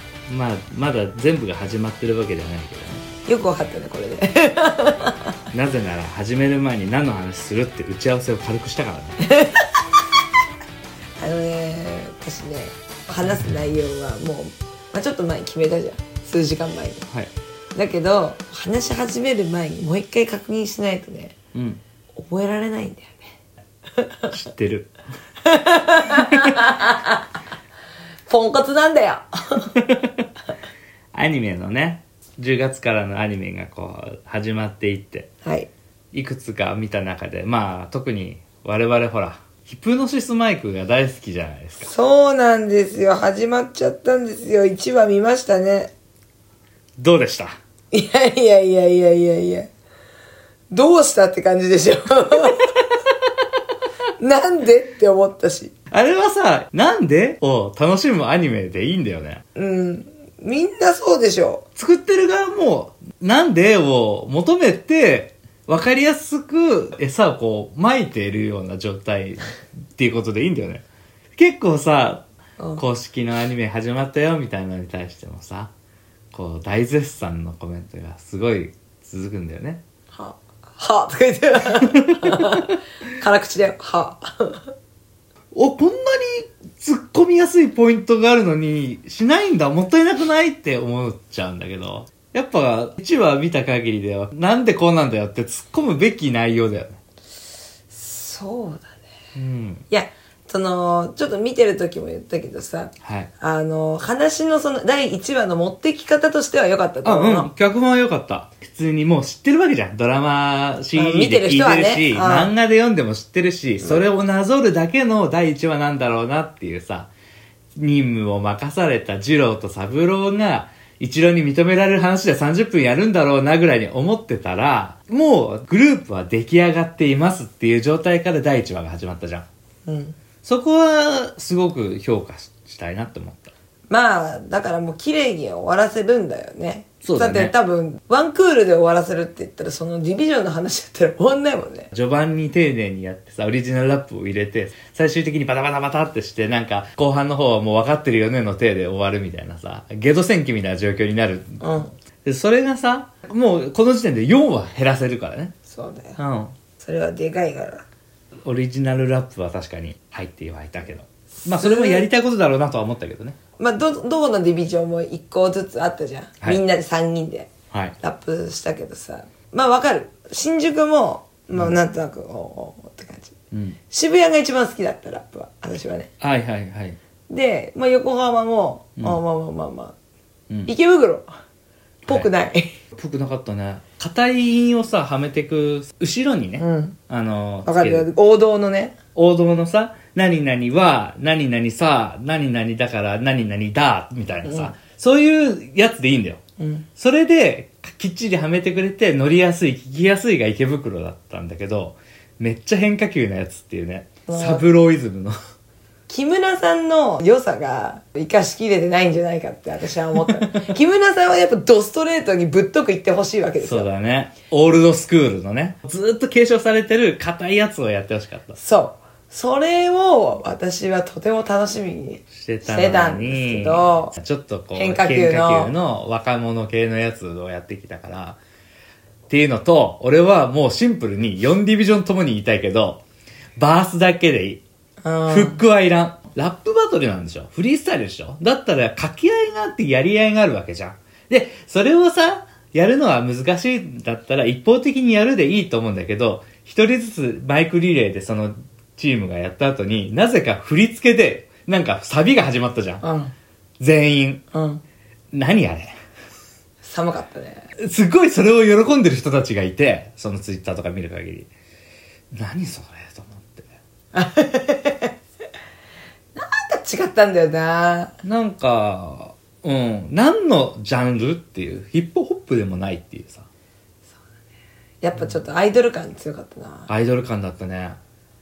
まあ、まだ全部が始まってるわけじゃないけどね。よくわかったねこれ でなぜなら始める前に何の話するって打ち合わせを軽くしたからね。あのね私ね話す内容はもう、まあ、ちょっと前に決めたじゃん数時間前に はい。だけど話し始める前にもう一回確認しないとねうん。覚えられないんだよね知ってる。ポンコツなんだよアニメのね、10月からのアニメがこう、始まっていって、はいいくつか見た中で、まあ、特に我々ほら、ヒプノシスマイクが大好きじゃないですか。そうなんですよ始まっちゃったんですよ1話見ましたねどうでしたいやいやいやいやいやいや。どうしたって感じでしょ。 なんでって思ったし。あれはさ、なんでを楽しむアニメでいいんだよね。うん。みんなそうでしょ。作ってる側も、なんでを求めて、わかりやすく餌をこう、撒いているような状態っていうことでいいんだよ ね。結構さ、うん公式のアニメ始まったよみたいなのに対してもさ、こう、大絶賛のコメントがすごい続くんだよね。は、は、とか言って。 辛口だよ。は。お、こんなに突っ込みやすいポイントがあるのに、しないんだ、もったいなくないって思っちゃうんだけど。やっぱ、1話見た限りでは、なんでこうなんだよって突っ込むべき内容だよね。そうだね。うん。いや、その、ちょっと見てる時も言ったけどさ、はい。あの、話のその、第1話の持ってき方としては良かったとあ、思うの。うん。脚本は良かった。普通にもう知ってるわけじゃん。ドラマあ CD 見てるで聞い人はてねるし、うん漫画で読んでも知ってるし、それをなぞるだけの第1話なんだろうなっていうさ、任務を任された二郎と三郎が、一郎に認められる話で30分やるんだろうなぐらいに思ってたら、もうグループは出来上がっていますっていう状態から第1話が始まったじゃん。うん。そこはすごく評価ししたいなって思った。まあ、だからもう綺麗に終わらせるんだよね。そうだねって多分、ワンクールで終わらせるって言ったら、そのディビジョンの話だったら終わんないもんね。序盤に丁寧にやってさ、オリジナルラップを入れて、最終的にバタバタバタってして、なんか、後半の方はもう分かってるよねの体で終わるみたいなさ、ゲド戦記みたいな状況になる。うん。で、それがさ、もうこの時点で4は減らせるからね。そうだよ。うん。それはでかいから。オリジナルラップは確かに入ってはいたけど。まあ、それもやりたいことだろうなとは思ったけどね。まあ、ど、どこのディビジョンも一個ずつあったじゃん。はいみんなで3人ではい。ラップしたけどさ。まあ、わかる。新宿も、まあ、なんとなく、おうおうおうって感じ。うん。渋谷が一番好きだったラップは、私はね。はいはいはい。で、まあ、横浜も、まあまあまあまあまあ、うん。池袋、っぽくない。ぽくなかったね。硬い韻をさ、はめてく、後ろにね、うんあの、わかるよ王道のね王道のさ、何々は、何々さ、何々だから、何々だ、みたいなさ、そういうやつでいいんだよ。うんそれで、きっちりはめてくれて、乗りやすい、聞きやすいが池袋だったんだけど、めっちゃ変化球なやつっていうね、うんサブローイズムの。木村さんの良さが生かしきれてないんじゃないかって私は 思った木村さんはやっぱドストレートにぶっとく言ってほしいわけです そうよだね。オールドスクールのね、ずーっと継承されてる硬いやつをやってほしかった。そうそれを私はとても楽しみにしてしたてたのんですにけどちょっとこう変化球の変化球の若者系のやつをやってきたからっていうのと俺はもうシンプルに4ディビジョンともに言いたいけどバースだけでいい、うんフックはいらんラップバトルなんでしょフリースタイルでしょだったら掛け合いがあってやり合いがあるわけじゃんでそれをさやるのは難しいんだったら一方的にやるでいいと思うんだけど一人ずつマイクリレーでそのチームがやった後になぜか振り付けでなんかサビが始まったじゃんうん全員。うん何あれ寒かったねすごいそれを喜んでる人たちがいて、そのツイッターとか見る限り。何それと思って。なんか違ったんだよななんか、うん。何のジャンルっていう。ヒップホップでもないっていうさ。やっぱちょっとアイドル感強かったなアイドル感だったね。